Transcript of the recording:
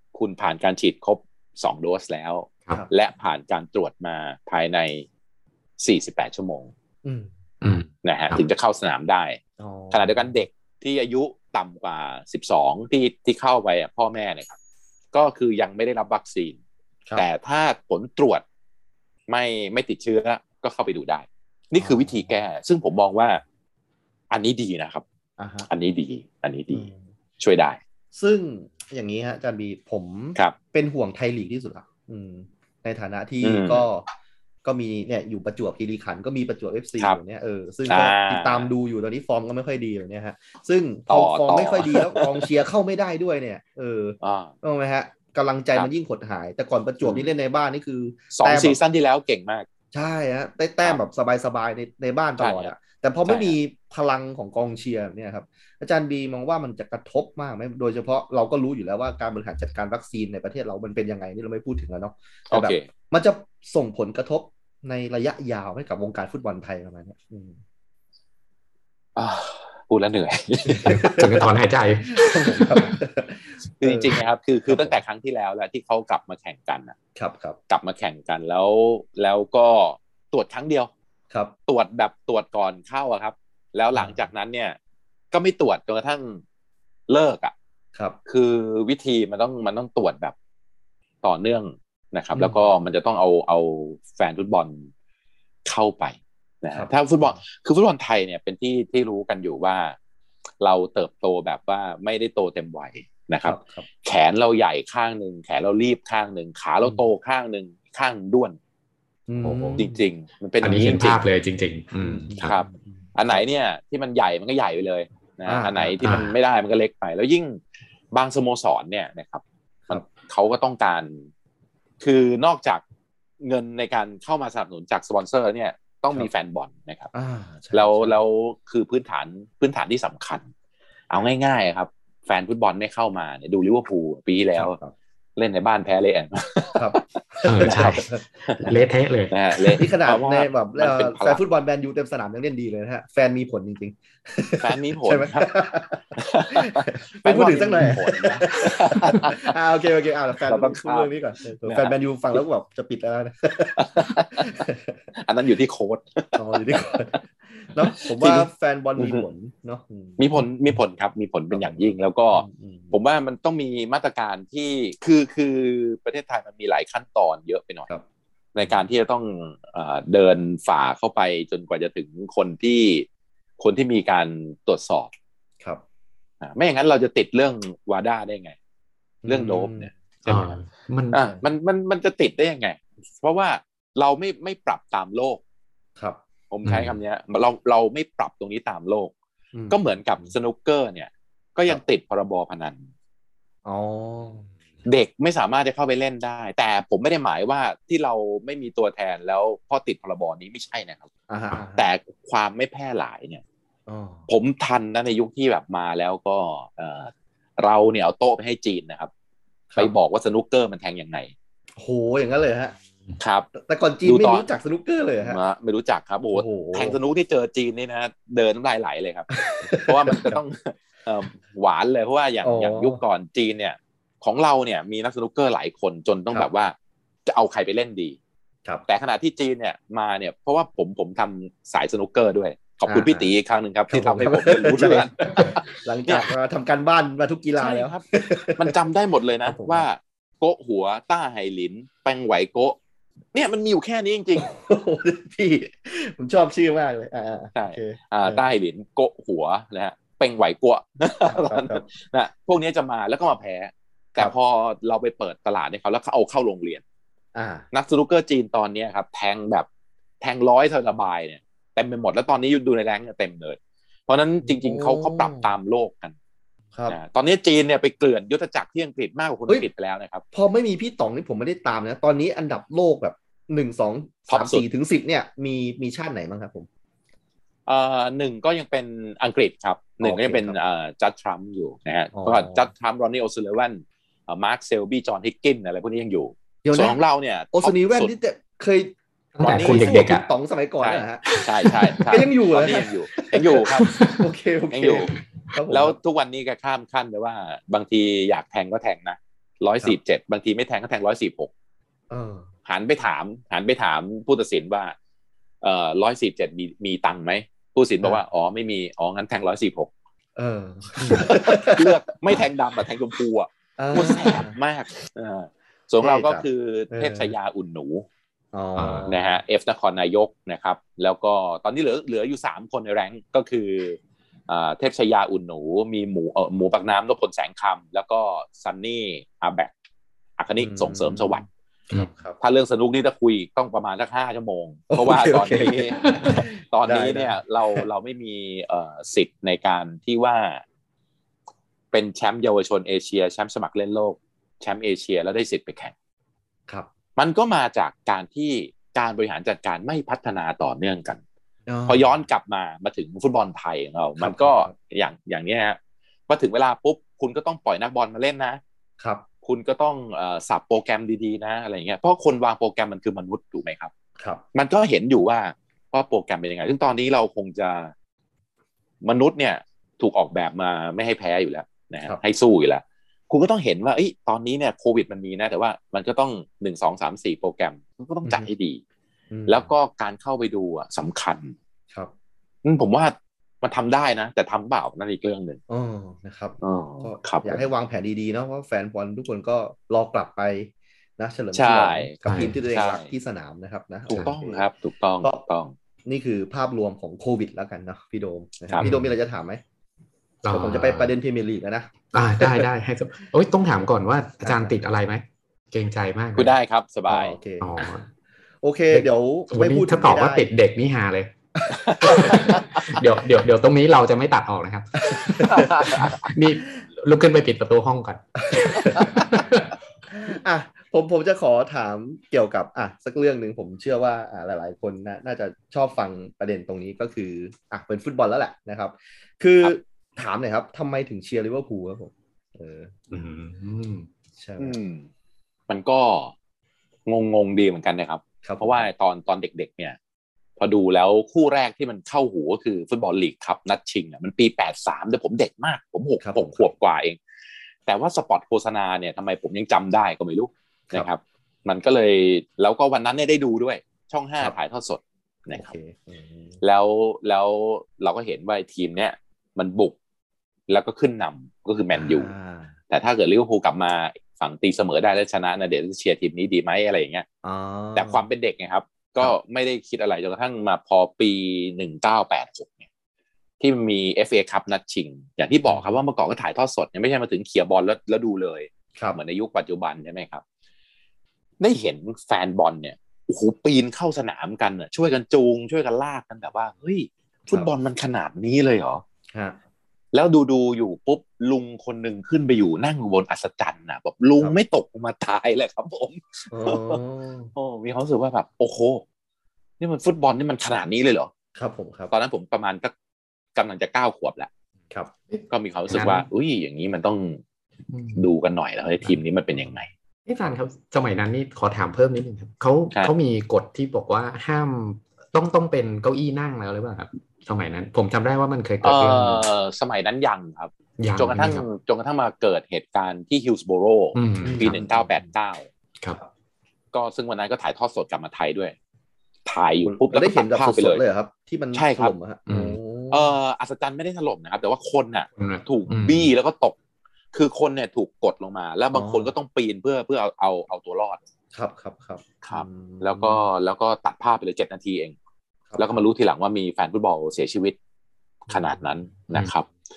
คุณผ่านการฉีดครบสองโดสแล้ว ครับ และผ่านการตรวจมาภายใน 48 ชั่วโมง อืม อืม นะฮะ ครับ ถึงจะเข้าสนามได้ อ๋อ ขณะเดียวกันเด็กที่อายุ ต่ำกว่า 12 ที่ที่เข้าไปอะพ่อแม่เนี่ยครับก็คือยังไม่ได้รับวัคซีน ครับ แต่ถ้าผลตรวจไม่ไม่ติดเชื้อก็เข้าไปดูได้ นี่คือวิธีแก้ ซึ่งผมมองว่า อันนี้ดีนะครับ อ่าฮะ อันนี้ดี อันนี้ อื ดี ม ช่วยได้ ซึ่งอย่างนี้ฮะอาจารย์บีผม ครับ เป็นห่วงไทยลีกที่สุดอะอืม ในฐานะที่ อืม ก็ก็มีเนี่ยอยู่ประจวบคีรีขันธ์ก็มีประจวบเอฟซี ครับ อยู่เนี่ยเออซึ่งก็ อ่า ติดตามดูอยู่ตอนนี้ฟอร์มก็ไม่ค่อยดีแบบเนี้ยฮะ ซึ่งพ ต่ อ อ ฟอร์ม ต่อ ไม่ค่อยดีแล้วกองเชียร์เข้าไม่ได้ด้วยเนี่ยเออ อ่า ถูกไหมฮะกำลังใจ ครับ มันยิ่งหดหาย แต่ก่อนประจวบ อืม นี่เล่นในบ้านนี่คือ สอง แต้มแบบ ซีซั่นที่แล้วเก่งมาก ใช่ฮะได้แต้มแบบสบายๆในในบ้านตลอดอะแต่พอไม่มีพลังของกองเชียร์เนี่ยครับอาจารย์บีมองว่ามันจะกระทบมากไหมโดยเฉพาะเราก็รู้อยู่แล้วว่าการบริหารจัดการวัคซีนในประเทศเรามันเป็นยังไงนี่เราไม่พูดถึงแล้วเนาะแต่ โอ แบบ เค มันจะส่งผลกระทบในระยะยาวให้กับวงการฟุตบอลไทยประมาณเนี้ยอืม อ่าพูดแล้ว เหนื่อย จนกระถอนหายใจ เอ คือ อ จริงๆนะครับ คือคคืรั อบ ตั้งแต่ครั้งที่แล้วแหละที่เขากลับมาแข่งกันน่ะ ครับครับ กลับมาแข่งกันแล้วแล้วก็ตรวจครั้งเดียว ครับ ตรวจแบบตรวจก่อนเข้าอะครับ แล้วหลังจากนั้นเนี่ย ก็ไม่ตรวจจนกระทั่งเลิกอะ ครับ คือวิธีมันต้องมันต้องตรวจแบบต่อเนื่องนะครับ อืม แล้วก็มันจะต้องเอาเอาแฟนฟุตบอลเข้าไปนะ ครั ฮะ บ ถ้าฟุตบอลคือฟุตบอลไทยเนี่ยเป็นที่ที่รู้กันอยู่ว่า เราเติบโตแบบว่าไม่ได้โตเต็มวัยนะครับ ครับ แขนเราใหญ่ข้างหนึ่งแขนเรารีบข้างหนึ่งขาเราโตข้างหนึ่งข้างด้วน โอ้โห จริง ๆ มันเป็น อันนี้ จ เห็น ริง ภาพเลยจริง ๆ อืมครับ ครับ อันไหนเนี่ยที่มันใหญ่มันก็ใหญ่ไปเลยนะ อ่า อันไหนที่มัน อ่า ไม่ได้มันก็เล็กไป แล้วยิ่งบางสโมสรเนี่ยนะครับ ครับ มันเขาก็ต้องการคือนอกจากเงินในการเข้ามาสนับสนุนจากสปอนเซอร์ เนี่ยต้องมีแฟนบอลนะครับ อ่าใช่ แล้ว ใช่ แล้วคือพื้นฐานพื้นฐานที่สำคัญ เอาง่ายๆครับ แฟนฟุตบอลไม่เข้ามาเนี่ยดูลิเวอร์พูลปีที่แล้ว ครับ เล่นในบ้านแพ้เลยแอน ครับ เออใช่ เละเทะเลย นะฮะเละ นี่ขนาด เพระว่ ในแบบ มันเป็นพ แฟ ลั น ง ฟุตบอลแมนยูเต็มสนามยังเล่นดีเลยนะฮะ แฟนมีผลจริง แฟนมีผล ใช่ไหม ครับ ไม่พูดถึงสักหน่อย แฟบลมีผลนะ ๆ อ่าโอเคโอเคอ่าแฟน เราต้อง พูดเรื่องนี้ก่อน นะฮะ แฟนแมนยูฟังแล้วก็แบบจะปิดแล้ว นะ อันนั้นอยู่ที่โค้ด อ๋ออยู่ดีกว่าเนาะผมว่าแฟนบอลมีผลเนาะอื มีผลมีผลครับ มีผลเป็นอย่างยิ่ง แล้วก็ อื ผมว่ามันต้องมีมาตรการที่คือคือประเทศไทยมันมีหลายขั้นตอนเยอะไปหน่อย ครับ ในการที่จะต้องเอ่อเดินฝ่าเข้าไปจนกว่าจะถึงคนที่คนที่มีการตรวจสอบ ครับ อ่ะไม่อย่างนั้นเราจะติดเรื่องวาด้าได้ไง เรื่องโดบเนี่ยใช่ไหม เออมัน อ่ะมันมันมันจะติดได้ยังไง เพราะว่าเราไม่ไม่ปรับตามโลก ครับ ผมใช้คำเนี้ยเราเราไม่ปรับตรงนี้ตามโลก อื ก็เหมือนกับสนุกเกอร์เนี่ย ก็ยังติดพรบพนัน อ๋อ เด็กไม่สามารถจะเข้าไปเล่นได้ แต่ผมไม่ได้หมายว่าที่เราไม่มีตัวแทนแล้วเพอติดพรบนี้ไม่ใช่นะครับ อ่าฮะ แต่ความไม่แพร่หลายเนี่ย อ๋อ ผมทันนะในยุคที่แบบมาแล้วก็เออเราเนี่ยเอาโต๊ะไปให้จีนนะครับไปบอกว่าสนุกเกอร์มันแทงยังไง โหอย่างนั้นเลยฮะ ครับ แต่ก่อนจีน ดู ไม่ ต่อ รู้จักสนุกเกอร์เลยฮะ นะไม่รู้จักครับโอ้โห โอ้โห แทงสนุกที่เจอจีนนี่นะเดินน้ำลายไหลเลยครับ เพราะว่ามัน จะต้องเอ่อหวานเลยเพราะว่าอย่าง อ๋ออ อย่างยุคก่อนจีนเนี่ย ของเราเนี่ยมีนักสนุกเกอร์หลายคนจนต้อง ครับ แบบว่าจะเอาใครไปเล่นดี ครับ แต่ขณะที่จีนเนี่ยมาเนี่ยเพราะว่าผมผมทำสายสนุกเกอร์ด้วย ขอบคุณ อ่า พี่ตีอีกครั้งหนึ่งครับ ที่ ครับ ทำให้ผมได้รู้เรื่อง หลังจากเราทำการบ้านมาทุกกีฬา ใช่ แล้ว ครับ มันจำได้หมดเลย ค นะ รับผม ว่าโกะหัวต้าไฮลินแปงไหวโกะเนี่ยมันมีอยู่แค่นี้จริง โอ้โหพี่ผมชอบชื่อมากเลยอ่า ใช่ โอเค ๆอ่าต้าไฮลินโกะหัวนะฮะเปงไหวกัว ครับครับครับ นะพวกนี้จะมาแล้วก็มาแพ้ แต่ ครับ พอเราไปเปิดตลาดให้เขาแล้วเขาเอาเข้าโรงเรียน อ่า นักสนุกเกอร์จีนตอนเนี้ยครับ แทงแบบแทงร้อยเทอระบายเนี่ยเต็มไปหมดแล้วตอนนี้ดูในแรงค์เนี่ยเต็มเลย เพราะฉะนั้นจริง ๆเขาเขาปรับตามโลกกัน ครับ นะตอนนี้จีนเนี่ยไปเกลื่อนยุทธจักรที่อังกฤษมากกว่าคน เฮ้ย อังกฤษไปแล้วนะครับ พอไม่มีพี่ต๋องนี่ผมไม่ได้ตามนะ ตอนนี้อันดับโลกแบบหนึ่งสองสาม Top สุด สี่ถึงสิบเนี่ย มีมีชาติไหนบ้างครับผม เอ่อหนึ่งก็ยังเป็นอังกฤษครับหนึ่งก็ยังเป็น โอเคครับ เอ่อจัดทรัมป์อยู่นะฮะ อ๋อ ก็จัดทรัมป์รอนนี่โอซ l เลวันมาร์คเซลบี้จอห์นฮิกกินอะไรพวกนี้ยังอยู่ เดี๋ยว ส่วน นะ ของเราเนี่ย โอซนีแว่น สุด ที่จะเคย ตั้งแต่ ตอนนี้ คุณเด็กๆอ่ะ พี่ต๋องสมัยก่อนนะฮะ ใช่ใช่ใช่ ก็ ยังอยู่เหรอตอนนี้ยังอยู่ยังอยู่ครับ โอเคโอเค ยังอยู่ ครับผม แล้วทุกวันนี้ก็ข้ามขั้นไปว่า บางทีอยากแทงก็แทงนะร้อย ครั สี่ บ เจ็ดบางทีไม่แทงก็แทงร้อยสี่หก เออ หันไปถาม หันไปถามผู้ตัดสินว่าเอ่อร้อยสี่เจ็ดมีมีตังค์ไหมผู้ตัดสินบอกว่าอ๋อไม่มีอ๋องั้นแทงร้อยสี่หก เออ เลือกไม่แทงดำแต่แทงชมพูอ่ะ อ่า โคตรแสบมากเออส่วนของเราก็ เท่จัด คือเทพชายาอุ่นหนู อ๋อ นะฮะเอฟนครนายกนะครับ แล้วก็ตอนนี้เหลือเหลืออยู่ 3 คนในแรงค์ก็คืออ่าเทพชยาอุ่นหนู มีหมูเอ่อหมูปากน้ำนพพลแสงคำแล้วก็ซันนี่อาแบกอัคนิส่งเสริมสวัสดิ์ ครับครับ ถ้าเรื่องสนุกนี่ถ้าคุยต้องประมาณสักห้าชั่วโมง เพราะว่าตอนนี้ โอเค ตอนนี้ ได้ เนี่ย ได้ เราเราไม่มีเอ่อสิทธิ์ในการที่ว่า เป็นแชมป์เยาวชนเอเชียแชมป์สมัครเล่นโลกแชมป์เอเชียแล้วได้สิทธิ์ไปแข่ง ครับ มันก็มาจากการที่การบริหารจัดการไม่พัฒนาต่อเนื่องกัน พอย้อนกลับมามาถึงฟุตบอลไทยของเรา มันก็อย่างอย่างเนี้ยฮะมาถึงเวลาปุ๊บคุณก็ต้องปล่อยนักบอลมาเล่นนะ ครับ คุณก็ต้องเอ่อสับโปรแกรมดีๆนะอะไรอย่างเงี้ยเพราะคนวางโปรแกรมมันคือมนุษย์ถูกไหมครับ ครับ มันก็เห็นอยู่ว่าว่าโปรแกรมเป็นยังไง ซึ่งตอนนี้เราคงจะมนุษย์เนี่ย ถูกออกแบบมาไม่ให้แพ้อยู่แล้วนะฮะ ครับ ให้สู้อยู่แล้ว คุณก็ต้องเห็นว่าเอ้ยตอนนี้เนี่ยโควิดมันมีนะ แต่ว่ามันก็ต้องหนึ่งสองสามสี่โปรแกรมก็ต้องจัดให้ดี อืม แล้วก็การเข้าไปดูอะสำคัญ ครับ อืมผมว่ามันทำได้นะ แต่ทำเปล่านั่นอีกเรื่องหนึ่ง อ๋อนะครับ ก็ ครับ อยากให้วางแผนดีๆเนาะว่าแฟนบอลทุกคนก็รอกลับไปนะเฉลิมฉใช่ลองกับ ใช่ ทีมที่ตัวเองรัก ใช่ ที่สนามนะครับนะ ถูกต้อง โเ ครับ ถูกต้อง ก็ ถูกต้อง นี่คือภาพรวมของโควิดแล้วกันเนาะพี่โดมนะค ครั รับบ พี่โดมมีอะไรจะถามไหมเดี๋ยวผมจะไปประเด็นพรีเมียร์ลีกแล้วนะ อ่าได้ได้ให้สบโอ้ยต้องถามก่อนว่าอาจารย์ติดอะไรไหมเกรงใจมาก คุณได้ครับสบาย อ๋อโอเค อ๋อ โอเค เดี๋ยว วัน ไม่ นี้ พูด ถ้าตอบว่าติดเด็กนี่ฮา เลย เดี๋ยวเดี๋ยวเดี๋ยวตรงนี้เราจะไม่ตัดออก นะครับ นี่ลุกขึ้นไปปิดประตูห้องก่อน อ่ะผมผมจะขอถามเกี่ยวกับอ่ะสักเรื่องหนึ่งผมเชื่อว่าอ่ะหลาย ๆ คนน่ะน่าจะชอบฟังประเด็นตรงนี้ก็คืออ่ะเป็นฟุตบอลแล้วแหละนะครับ คือ ครับ ถามหน่อยครับทำไมถึงเชียร์ลิเวอร์พูลครับผมเออ อืม ใช่ไหม อืมมันก็งงงๆดีเหมือนกันนะครับ ครับ เพราะว่าตอนตอนเด็ก ๆ เนี่ย พอดูแล้วคู่แรกที่มันเข้าหูก็คือฟุตบอลลีกครับนัดชิงอ่ะมันปี 83 แต่ผมเด็กมาก ผมหกหกขวบกว่าเอง แต่ว่าสปอตโฆษณาเนี่ยทำไมผมยังจำได้ก็ไม่รู้นะครับ มันก็เลยแล้วก็วันนั้นเนี่ยได้ดูด้วย ช่อง 5 ถ่ายทอดสดนะ โอ ครับ เคอืม แล้วแล้วเราก็เห็นว่าไอ้ทีมเนี่ยมันบุกแล้วก็ขึ้นนำก็คือแมนยู อ่า แต่ถ้าเกิดลิเวอร์พูลกลับมาฝั่งตีเสมอได้และชนะนะเดี๋ยวจะเชียร์ทีมนี้ดีไหมอะไรอย่างเงี้ย อ๋อ แต่ความเป็นเด็กไงครับ ก็ไม่ได้คิดอะไรจนกระทั่งมาพอปีหนึ่งเก้าแปดหกเนี่ยที่มี FA คัพนัดชิง อย่างที่บอกครับว่าเมื่อก่อนก็ถ่ายทอดสดเนี่ยไม่ใช่มาถึงเขี่ยบอลแล้วแล้วดูเลย ครับ เหมือนในยุคปัจจุบันใช่ไหมครับ ได้เห็นแฟนบอลเนี่ยโอ้โหปีนเข้าสนามกันน่ะช่วยกันจูง ช่วยกันลากกันแบบว่าเฮ้ยฟุตบอลมันขนาดนี้เลยเหรอ ฮะ แล้วดูดูอยู่ปุ๊บลุงคนหนึ่งขึ้นไปอยู่นั่งอยู่บนอัศจรรย์นะแบบลุง ครับ ไม่ตกลงมาตายเลยครับผม อ๋อ โอ้มีความรู้สึกว่าแบบโอ้โหนี่มันฟุตบอลนี่มันขนาดนี้เลยเหรอ ครับผมครับ ตอนนั้นผมประมาณก็กำลังจะเก้าขวบแหละ ครับ ก็มีความรู้สึกว่า งั้น อุ้ยอย่างนี้มันต้องดูกันหน่อยแล้วไอ้ทีมนี้มันเป็นยังไง นี่อาจารย์ครับ สมัยนั้นนี่ขอถามเพิ่มนิดนึงครับเขา ครับ เขามีกฎที่บอกว่าห้ามต้องต้องเป็นเก้าอี้นั่งแล้วหรือเปล่าครับ สมัยนั้น ผมจำได้ว่ามันเคย เอ เกิดเรื่อง อสมัยนั้นยังครับ อย่าง จนกระทั่ง ใช่ไหมคบ จนกระทั่งมาเกิดเหตุการณ์ที่ฮิลส์โบโร อืม ปี ครับ หนึ่งเก้าแปดเก้า ครับ ก็ซึ่งวันนั้นก็ถ่ายทอดสดกลับมาไทยด้วย ถ่ายอยู่ปุ๊บแล้ว ได้ ก็ เห็นแบบ ตัภาพ ส ไป ดๆเล เลย ย เหรอครับ ที่มัน ใช่ครัถบล่มอะฮะ อืม โ เอออัศจรรย์ไม่ได้ถล่มนะครับ แต่ว่าคนน่ะ คนน่ะ ถูก อืม บี้แล้วก็ตก คือคนเนี่ยถูกกดลงมา แล้วบางคน อ๋อ ก็ต้องปีนเพื่อเพื่อเอาเอาเอาตัวรอด ครับครับครับ ครับ อืม แล้วก็แล้วก็ตัดภาพไปเลยเจ็ดนาทีเอง ครับ แล้วก็มารู้ทีหลังว่ามีแฟนฟุตบอลเสียชีวิตขนาดนั้นนะครับ